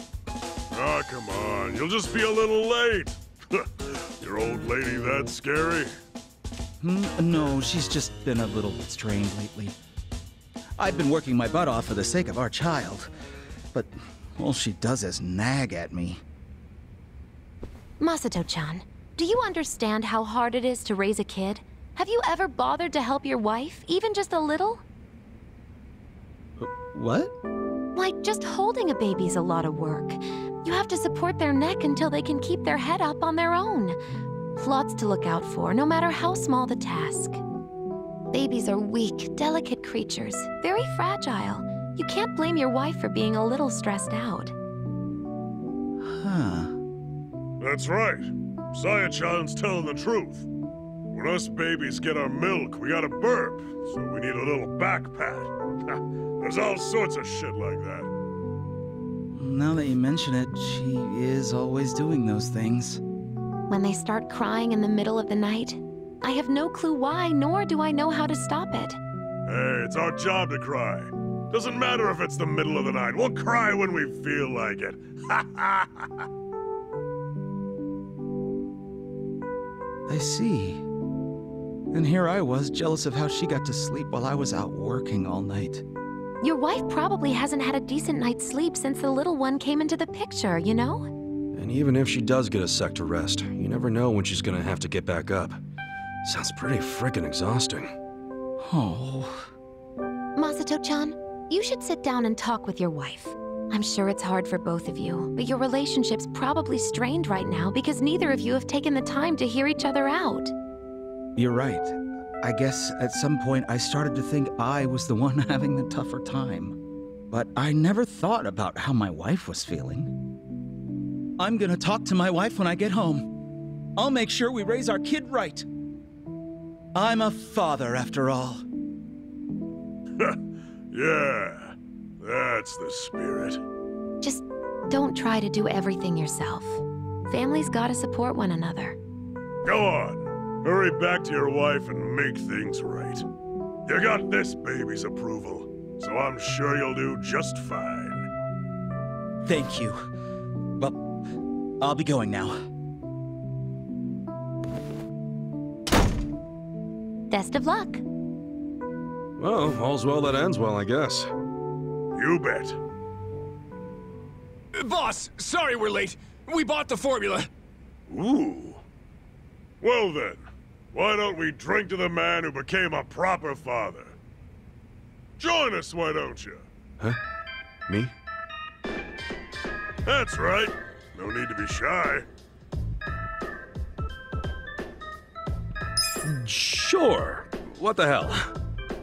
Ah, come on. You'll just be a little late. Your old lady that scary? Hmm, no, she's just been a little strained lately. I've been working my butt off for the sake of our child, but all she does is nag at me. Masato-chan, do you understand how hard it is to raise a kid? Have you ever bothered to help your wife, even just a little? What? Like, just holding a baby's a lot of work. You have to support their neck until they can keep their head up on their own. Lots to look out for, no matter how small the task. Babies are weak, delicate creatures, very fragile. You can't blame your wife for being a little stressed out. Huh. That's right. Saya-chan's telling the truth. When us babies get our milk, we gotta burp, so we need a little back pat. There's all sorts of shit like that. Now that you mention it, she is always doing those things. When they start crying in the middle of the night, I have no clue why, nor do I know how to stop it. Hey, it's our job to cry. Doesn't matter if it's the middle of the night. We'll cry when we feel like it. I see. And here I was, jealous of how she got to sleep while I was out working all night. Your wife probably hasn't had a decent night's sleep since the little one came into the picture, you know? And even if she does get a sec to rest, you never know when she's gonna have to get back up. Sounds pretty frickin' exhausting. Oh. Masato-chan, you should sit down and talk with your wife. I'm sure it's hard for both of you, but your relationship's probably strained right now because neither of you have taken the time to hear each other out. You're right. I guess at some point I started to think I was the one having the tougher time. But I never thought about how my wife was feeling. I'm gonna talk to my wife when I get home. I'll make sure we raise our kid right. I'm a father, after all. yeah, that's the spirit. Just don't try to do everything yourself. Families gotta support one another. Go on. Hurry back to your wife and make things right. You got this baby's approval, so I'm sure you'll do just fine. Thank you. Well, I'll be going now. Best of luck. Well, all's well that ends well, I guess. You bet. Boss, sorry we're late. We bought the formula. Ooh. Well then, why don't we drink to the man who became a proper father? Join us, why don't you? Huh? Me? That's right. No need to be shy. Sure. What the hell?